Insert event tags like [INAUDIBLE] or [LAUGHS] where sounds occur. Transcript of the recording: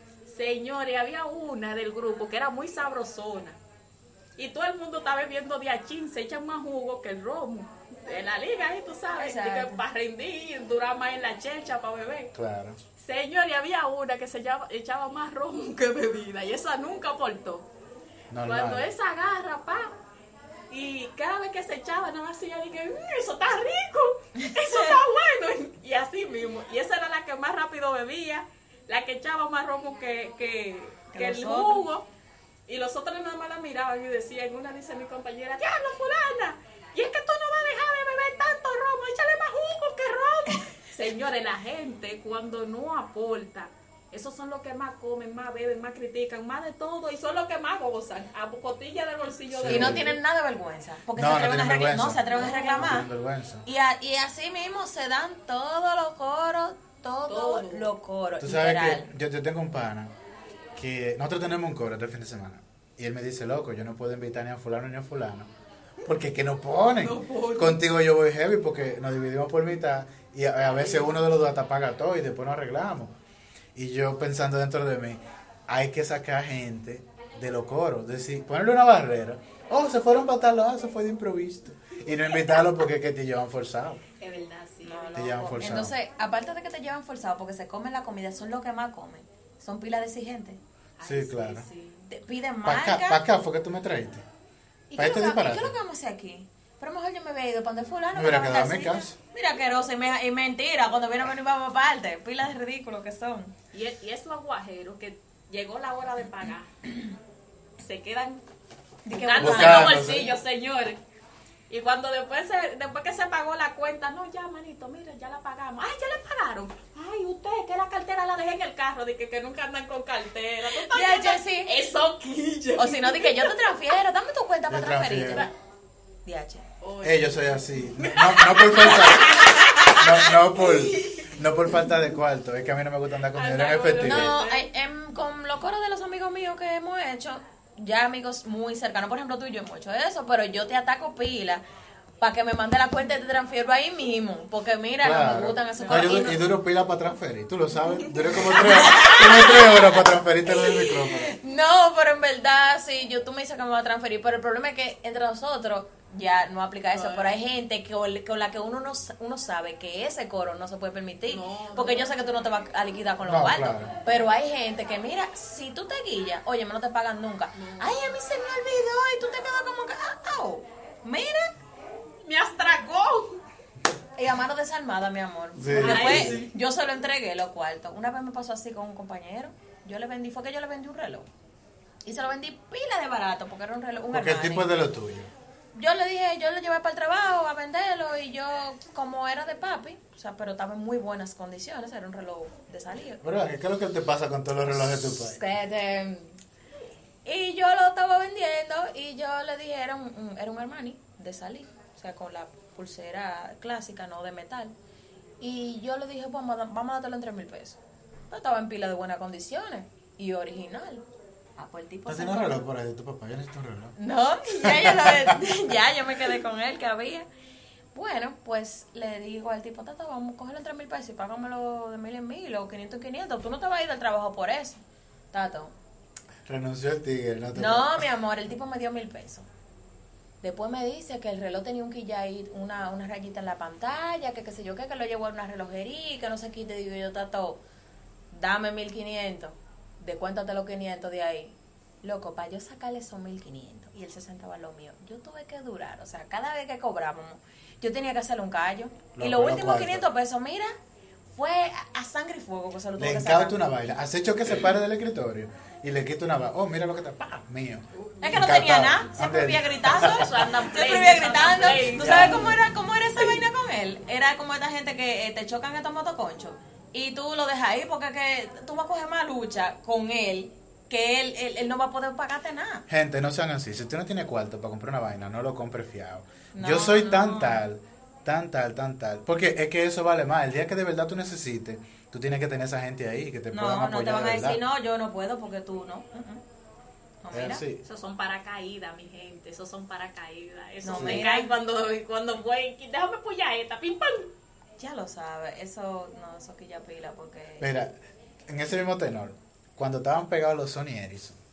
Señores, había una del grupo que era muy sabrosona. Y todo el mundo está bebiendo de achín, se echan más jugo que el romo. De la liga ahí, tú sabes, para rendir, durar más en la chelcha para beber. Claro. Señor, y había una que se echaba, echaba más romo que bebida, y esa nunca aportó. Cuando esa agarra, pa, y cada vez que se echaba, nada más ella dije, "Mm, eso está rico, eso está [LAUGHS] bueno. Y así mismo. Y esa era la que más rápido bebía, la que echaba más romo que, que, Que que los el jugo. Y los otros nada más la miraban y decían, una dice mi compañera, diablo fulana, y es que tú no vas a dejar de beber tanto romo, échale más jugo que romo. [LAUGHS] Señores, la gente cuando no aporta, esos son los que más comen, más beben, más critican, más de todo, y son los que más gozan, a cotilla del bolsillo Sí. de Y no tienen nada de vergüenza. Porque No, se no atreven a tienen reclamar. vergüenza. No, se atreven a No reclamar. Y, a- y así mismo se dan todos los coros, todos Todo. los coros. Tú sabes literal. que yo, yo tengo un pana que nosotros tenemos un coro este fin de semana. Y él me dice, loco, yo no puedo invitar ni a fulano ni a fulano. Porque es que no ponen. No. Contigo yo voy heavy porque nos dividimos por mitad. Y a, a veces uno de los dos hasta paga todo y después nos arreglamos. Y yo pensando dentro de mí, hay que sacar gente de los coros. Decir, ponerle una barrera. Oh, se fueron para tal lado, eso fue de improviso. Y no invitarlos porque es que te llevan forzado. Es es. Te llevan forzado. Entonces, aparte de que te llevan forzado porque se comen la comida, son los que más comen. Son pilas de exigentes. Sí, claro. sí. Te piden Para acá, marca. pa' acá fue que tú me traíste. ¿Y pa' qué, es este lo que, y qué es lo que vamos a hacer aquí? Pero mejor yo me había ido para donde fulano. Me hubiera para quedado en casa. Mira que y, me- y mentira, cuando viene a venir vamos aparte. Pilas de ridículos que son. Y, es- y esos guajeros que llegó la hora de pagar, se quedan los bolsillos, señores. Y cuando después se, después que se pagó la cuenta, no, ya, manito, mira, ya la pagamos. Ay, ya le pagaron. Ay, usted, que la cartera la dejé en el carro, de que, que nunca andan con cartera. ¿Tú estás Ya, sí. Eso quilla. O si no, di que yo te transfiero, dame tu cuenta para transferirte. DH. Eh, yo soy así. No, no por falta. No, no por, no por falta de cuarto. Es que a mí no me gusta andar con dinero en efectivo. No, em, con los coros de los amigos míos que hemos hecho, ya amigos muy cercanos, por ejemplo tú y yo eso, pero yo te ataco pila para que me mande la cuenta y te transfiero ahí mismo, porque mira, no me gustan esos yo Y du- no- y duro pila para transferir. Tú lo sabes. Duré como tres, como tres horas para transferirte lo del micrófono. No, pero en verdad, sí, yo tú me dices que me va a transferir, pero el problema es que entre nosotros ya no aplica eso, pero hay gente que con la que uno no uno sabe que ese coro no se puede permitir, No, porque yo sé que tú no te vas a liquidar con los No, cuartos, claro. pero hay gente que mira, si tú te guillas, oye, no te pagan nunca. Ay, a mí se me olvidó y tú te quedas como que, ah, au, mira, Me astracó. y a mano desarmada, mi amor. Sí. Sí. yo se lo entregué los cuartos. Una vez me pasó así con un compañero. Yo le vendí, fue que yo le vendí un reloj. Y se lo vendí pila de barato porque era un reloj, un Porque el tipo es de lo tuyo. yo le dije, yo lo llevé para el trabajo a venderlo y yo, como era de papi, o sea, pero estaba en muy buenas condiciones, era un reloj de salida. Bro, ¿qué es lo que te pasa con todos los relojes de tu país? Este, y yo lo estaba vendiendo y yo le dije, era un, un- era un Armani de salir, sea, con la pulsera clásica, no de metal. Y yo le dije, vamos a, vamos a dártelo en 3 mil pesos. Pero estaba en pila de buenas condiciones y original. Ah, pues el tipo ¿No se tienes un reloj por ahí de tu papá? Yo necesito un reloj. No, [LAUGHS] ya yo, lo- [LAUGHS] ya yo me quedé con él que había. Bueno, pues le digo al tipo, Tata, vamos a cogerlo en 3 mil pesos y págamelo de mil en mil o 500 en 500. Tú no te vas a ir del trabajo por eso. Tato. Renunció el tigre, no te No, mi amor, el tipo me dio mil pesos. Después me dice que el reloj tenía un quillay, una, una rayita en la pantalla, que qué sé yo qué, que lo llevó a una relojería, que no sé qué. Te digo yo, Tato, dame 1500, descuéntate los 500 de ahí. Loco, para yo sacarle esos 1500 y él se sentaba en lo mío, yo tuve que durar. O sea, cada vez que cobrábamos, yo tenía que hacerle un callo. Loco, y los últimos cuartos. 500 pesos, mira, fue a, sangre y fuego que se lo tuve Le que sacar. encanta una vaina. Has hecho que se pare del escritorio y le quita una vaina. Oh, mira lo que está. ¡Pah! Mío. Es que no tenía nada, siempre Ande- vivía [LAUGHS] gritando, siempre vivía gritando. ¿Tú sabes cómo era, cómo era esa vaina con él? Era como esta gente que eh, te chocan estos motoconchos y tú lo dejas ahí porque que tú vas a coger más lucha con él que él, él, él no va a poder pagarte nada. Gente, no sean así. Si usted no tiene cuarto para comprar una vaina, no lo compre fiado. No, Yo soy no. tan tal, tan tal, tan tal. Porque es que eso vale más. El día que de verdad tú necesites, tú tienes que tener esa gente ahí que te puedan No, apoyar. no te van a de decir, no, yo no puedo porque tú no. Uh, uh. No, mira. así. Esos son paracaídas, mi gente. Esos son paracaídas. Esos No, me caen cuando, cuando voy. Déjame puyar esta, pim pam. Ya lo sabes, eso no, eso que ya pila porque Mira, en ese mismo tenor, cuando estaban pegados los Sony Ericsson,